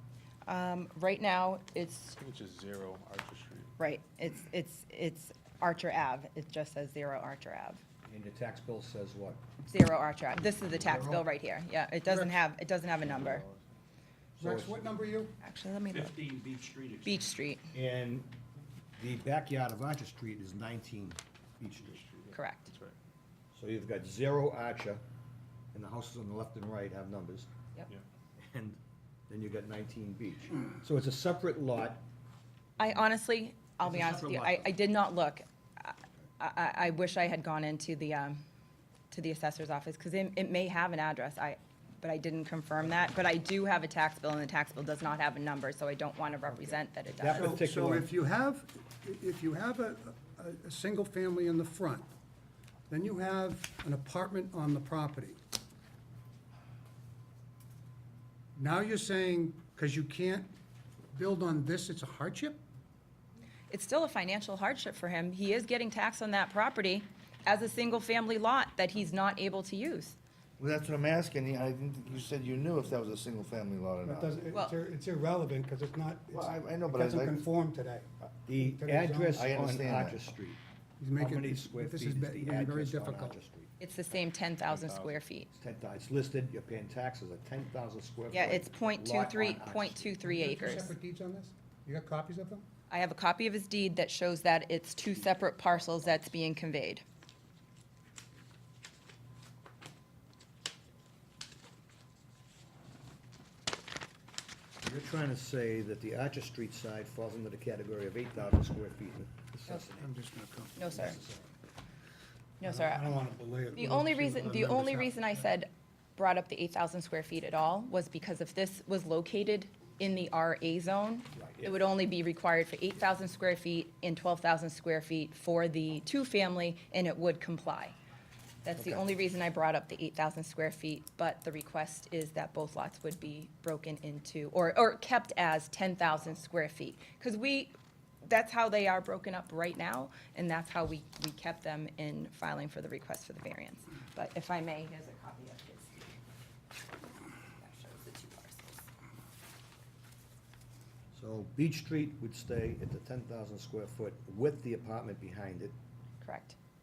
Um, Right now, it's, I think it's just zero Archer Street. right, it's, it's, it's Archer Ave. It just says zero Archer Ave. And the tax bill says what? Zero Archer Ave. This is the tax bill right here. Yeah, it doesn't have, it doesn't have a number. Rex, what number are you? Actually, let me look. Fifteen Beach Street. Beach Street, And the backyard of Archer Street is nineteen Beach Street. correct. That's right. So you've got zero Archer, and the houses on the left and right have numbers, Yep. Yeah. and then you've got nineteen Beach. Hmm. So it's a separate lot, I honestly, I'll It's be a honest with you, separate I, lot. I did not look. I- I, I wish I had gone into the, um, to the assessor's office, because it, it may have an address, I, but I didn't confirm that. But I do have a tax bill, and the tax bill does not have a number, so I don't want to represent that it That does. was- So, so particular- if you have, if you have a, a, a single family in the front, then you have an apartment on the property. Now you're saying, because you can't build on this, it's a hardship? It's still a financial hardship for him, he is getting taxed on that property as a single-family lot that he's not able to use. Well, that's what I'm asking, I didn't, think you said you knew if that was a single family lot or It not. doesn't, Well- it's ir- it's irrelevant, because it's not, Well, it's- I, I know, it but I, doesn't I, conform today. the To the zone. address I on understand that. Archer Street. He's How making- many square this feet has is been- the been very address on difficult. Archer Street? It's the same ten thousand square feet. It's ten, thou- it's listed, you're paying taxes at ten thousand square foot. Yeah, it's point two lot three, on Archer point Street. two three You got two acres. Separate deeds on this? You got copies of them? I have a copy of his deed that shows that it's two separate parcels that's being conveyed. You're trying to say that the Archer Street side falls under the category of eight thousand square feet of necessity. I'm just not comfortable. No, sir. No, sir. I don't want to belay it. The only reason, the only reason I said, brought up the eight thousand square feet at all was because if this was located in the RA zone, it would only be required for eight thousand square feet and twelve thousand square feet for the two-family, and it would comply. That's the only reason I brought up the eight thousand square feet, but the request is that both lots would be broken into, or, or kept as ten thousand square feet. Because we, that's how they are broken up right now, and that's how we, we kept them in filing for the request for the variance. But if I may, here's a copy of his. That shows the two parcels. So Beach Street would stay at the ten thousand square foot with the apartment behind it, Correct.